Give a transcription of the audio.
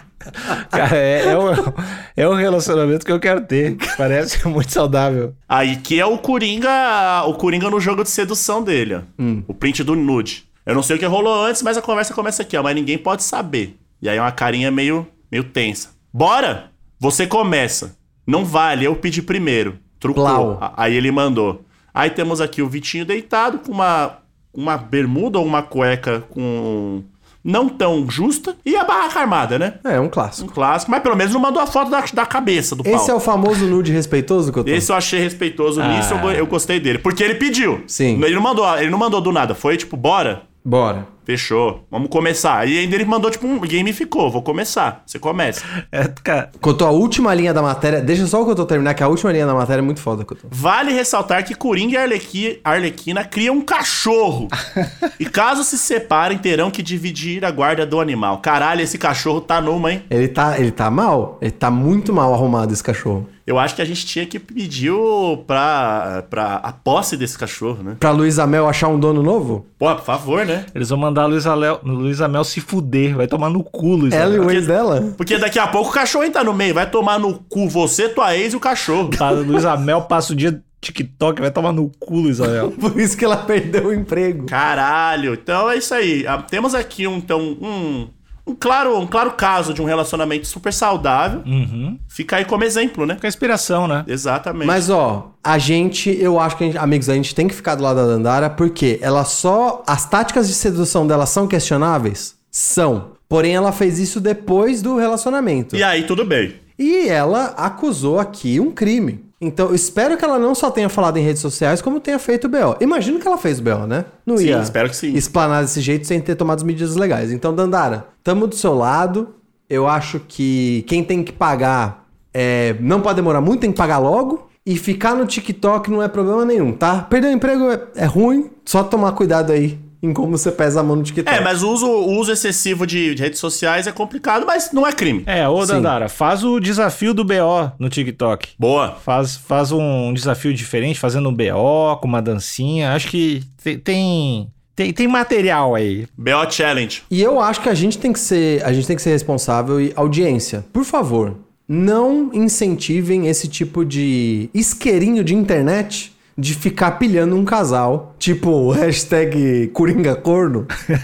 Cara, é, é, um, é um relacionamento que eu quero ter. Parece muito saudável. Aí que é o Coringa, o Coringa no jogo de sedução dele, ó. O print do nude. Eu não sei o que rolou antes, mas a conversa começa aqui, ó, mas ninguém pode saber. E aí é uma carinha meio meio tensa. Bora? Você começa. Não vale, eu pedi primeiro. Trucou. Plau. A- Aí ele mandou. Aí temos aqui o Vitinho deitado com uma uma bermuda ou uma cueca com não tão justa e a barraca armada, né? É, um Um clássico. clássico, mas pelo menos não mandou a foto da, da cabeça do pau. Esse é o famoso nude respeitoso que eu tô. Esse eu achei respeitoso nisso, eu, go- eu gostei dele. Porque ele pediu. Sim. Ele não mandou, ele não mandou do nada. Foi tipo, bora. Bora. Fechou. Vamos começar. E ainda ele mandou, tipo, um gamificou. Vou começar. Você começa. É, cara, Cotô, a última linha da matéria. Deixa só o que eu tô terminar, que a última linha da matéria é muito foda, Cotô. Vale ressaltar que Coringa e Arlequi, Arlequina criam um cachorro. e caso se separem, terão que dividir a guarda do animal. Caralho, esse cachorro tá numa, hein? Ele tá, ele tá mal. Ele tá muito mal arrumado, esse cachorro. Eu acho que a gente tinha que pedir o- pra, pra a posse desse cachorro, né? Pra Luísa Mel achar um dono novo? Porra, por favor, né? Eles vão mandar a Luísa, Léo- Luísa Mel se fuder, vai tomar no cu, Luísa Ela e Mel. o ex dela? Porque daqui a pouco o cachorro entra no meio, vai tomar no cu você, tua ex e o cachorro. A Tá, Luísa Mel passa o dia TikTok, vai tomar no cu, Luísa Mel. Por isso que ela perdeu o emprego. Caralho, então é isso aí. Ah, Temos aqui um, então, um, um, claro, um claro caso de um relacionamento super saudável. Uhum. Fica aí como exemplo, né? Fica a inspiração, né? Exatamente. Mas ó, a gente, eu acho que, a gente- amigos, a gente tem que ficar do lado da Dandara, porque ela só. As táticas de sedução dela são questionáveis? São. Porém, ela fez isso depois do relacionamento. E aí, tudo bem. E ela acusou aqui um crime. Então, eu espero que ela não só tenha falado em redes sociais, como tenha feito o BO. Imagino que ela fez o BO, né? Não Sim, ia espero que sim. explanar desse jeito sem ter tomado as medidas legais. Então, Dandara, tamo do seu lado. Eu acho que quem tem que pagar é, não pode demorar muito, tem que pagar logo. E ficar no TikTok não é problema nenhum, tá? Perder o emprego é, é ruim, só tomar cuidado aí em como você pesa a mão no TikTok. Tá. É, mas o uso, o uso excessivo de, de redes sociais é complicado, mas não é crime. É, ô Sim. Dandara, faz o desafio do BO no TikTok. Boa. Faz, faz um desafio diferente, fazendo um BO, com uma dancinha. Acho que te- tem, tem, tem material aí. BO Challenge. E eu acho que a gente tem que ser, a gente tem que ser responsável e audiência. Por favor, não incentivem esse tipo de isqueirinho de internet de ficar pilhando um casal, tipo hashtag Coringa Corno.